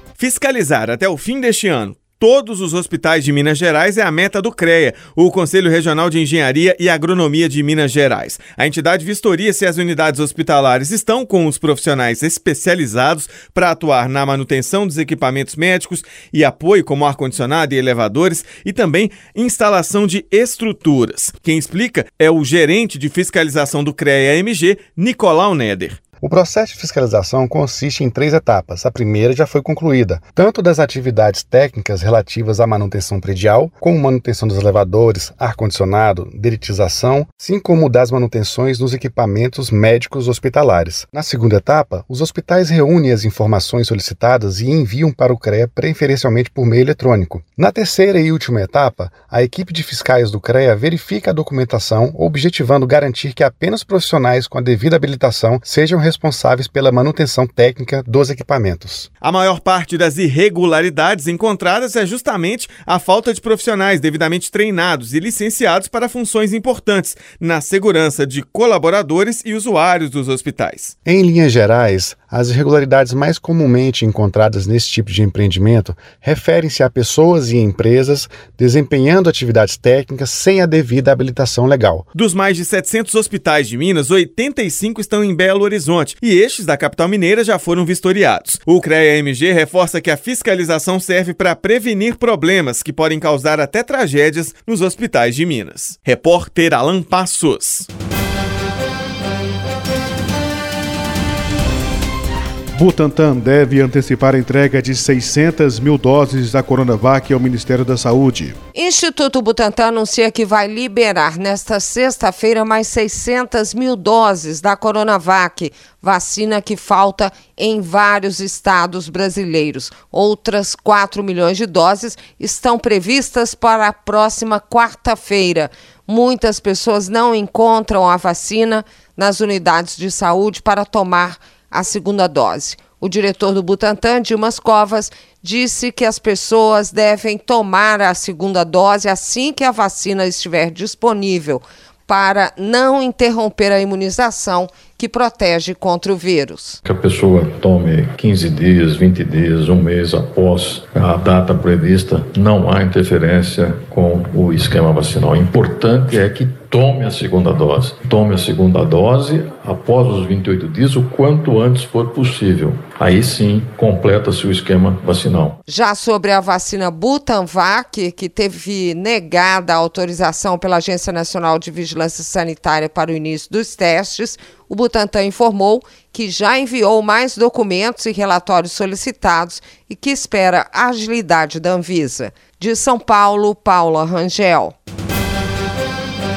Fiscalizar até o fim deste ano todos os hospitais de Minas Gerais é a meta do CREA, o Conselho Regional de Engenharia e Agronomia de Minas Gerais. A entidade vistoria se as unidades hospitalares estão com os profissionais especializados para atuar na manutenção dos equipamentos médicos e apoio como ar-condicionado e elevadores e também instalação de estruturas. Quem explica é o gerente de fiscalização do CREA-MG, Nicolau Neder. O processo de fiscalização consiste em três etapas. A primeira já foi concluída, tanto das atividades técnicas relativas à manutenção predial, como manutenção dos elevadores, ar-condicionado, deritização, assim como das manutenções nos equipamentos médicos hospitalares. Na segunda etapa, os hospitais reúnem as informações solicitadas e enviam para o CREA preferencialmente por meio eletrônico. Na terceira e última etapa, a equipe de fiscais do CREA verifica a documentação, objetivando garantir que apenas profissionais com a devida habilitação sejam responsáveis pela manutenção técnica dos equipamentos. A maior parte das irregularidades encontradas é justamente a falta de profissionais devidamente treinados e licenciados para funções importantes na segurança de colaboradores e usuários dos hospitais. Em linhas gerais, As irregularidades mais comumente encontradas nesse tipo de empreendimento referem-se a pessoas e empresas desempenhando atividades técnicas sem a devida habilitação legal. Dos mais de 700 hospitais de Minas, 85 estão em Belo Horizonte e estes da capital mineira já foram vistoriados. O CREA-MG reforça que a fiscalização serve para prevenir problemas que podem causar até tragédias nos hospitais de Minas. Repórter Alan Passos. Butantan deve antecipar a entrega de 600 mil doses da Coronavac ao Ministério da Saúde. Instituto Butantan anuncia que vai liberar nesta sexta-feira mais 600 mil doses da Coronavac, vacina que falta em vários estados brasileiros. Outras 4 milhões de doses estão previstas para a próxima quarta-feira. Muitas pessoas não encontram a vacina nas unidades de saúde para tomar a segunda dose. O diretor do Butantan, Dimas Covas, disse que as pessoas devem tomar a segunda dose assim que a vacina estiver disponível, para não interromper a imunização que protege contra o vírus. Que a pessoa tome 15 dias, 20 dias, um mês após a data prevista, não há interferência com o esquema vacinal. O importante é que tome a segunda dose. Tome a segunda dose após os 28 dias, o quanto antes for possível. Aí sim, completa-se o esquema vacinal. Já sobre a vacina Butanvac, que teve negada a autorização pela Agência Nacional de Vigilância Sanitária para o início dos testes, o Butantan informou que já enviou mais documentos e relatórios solicitados e que espera a agilidade da Anvisa. De São Paulo, Paula Rangel.